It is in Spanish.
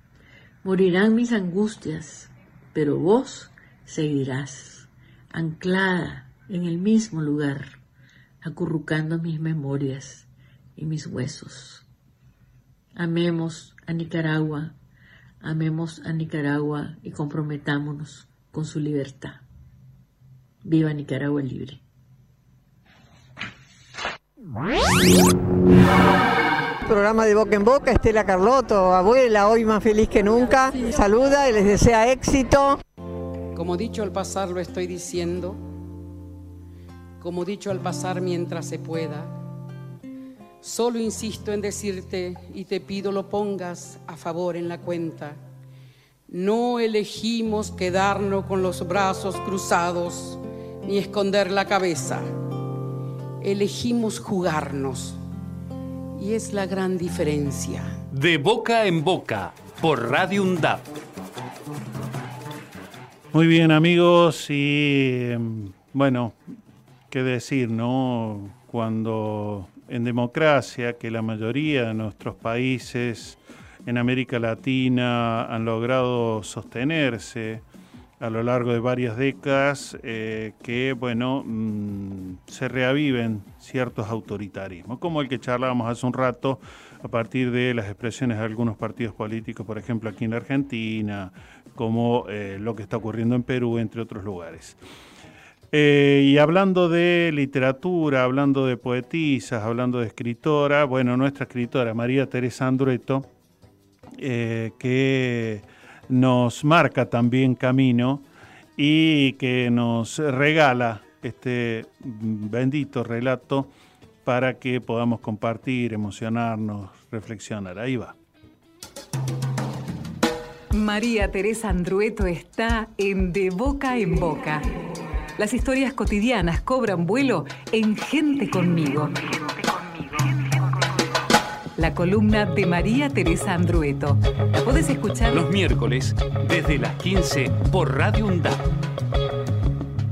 Morirán mis angustias, pero vos seguirás, anclada en el mismo lugar, acurrucando mis memorias y mis huesos. Amemos a Nicaragua, amemos a Nicaragua y comprometámonos con su libertad. Viva Nicaragua libre. Programa de boca en boca, Estela Carlotto, abuela, hoy más feliz que nunca. Saluda y les desea éxito. Como dicho al pasar lo estoy diciendo, como dicho al pasar mientras se pueda. Solo insisto en decirte y te pido lo pongas a favor en la cuenta. No elegimos quedarnos con los brazos cruzados ni esconder la cabeza. Elegimos jugarnos. Y es la gran diferencia. De boca en boca, por Radio UNDAP. Muy bien amigos y em, bueno, qué decir, ¿no? Cuando en democracia, que la mayoría de nuestros países en América Latina han logrado sostenerse a lo largo de varias décadas, eh, que, bueno, mm, se reaviven ciertos autoritarismos, como el que charlábamos hace un rato a partir de las expresiones de algunos partidos políticos, por ejemplo, aquí en la Argentina, como eh, lo que está ocurriendo en Perú, entre otros lugares. Eh, y hablando de literatura, hablando de poetisas, hablando de escritora, bueno, nuestra escritora María Teresa Andrueto, eh, que nos marca también camino y que nos regala este bendito relato para que podamos compartir, emocionarnos, reflexionar. Ahí va. María Teresa Andrueto está en De Boca en Boca. Las historias cotidianas cobran vuelo en Gente conmigo. La columna de María Teresa Andrueto. La podés escuchar Los miércoles, desde las 15, por Radio UNDAP.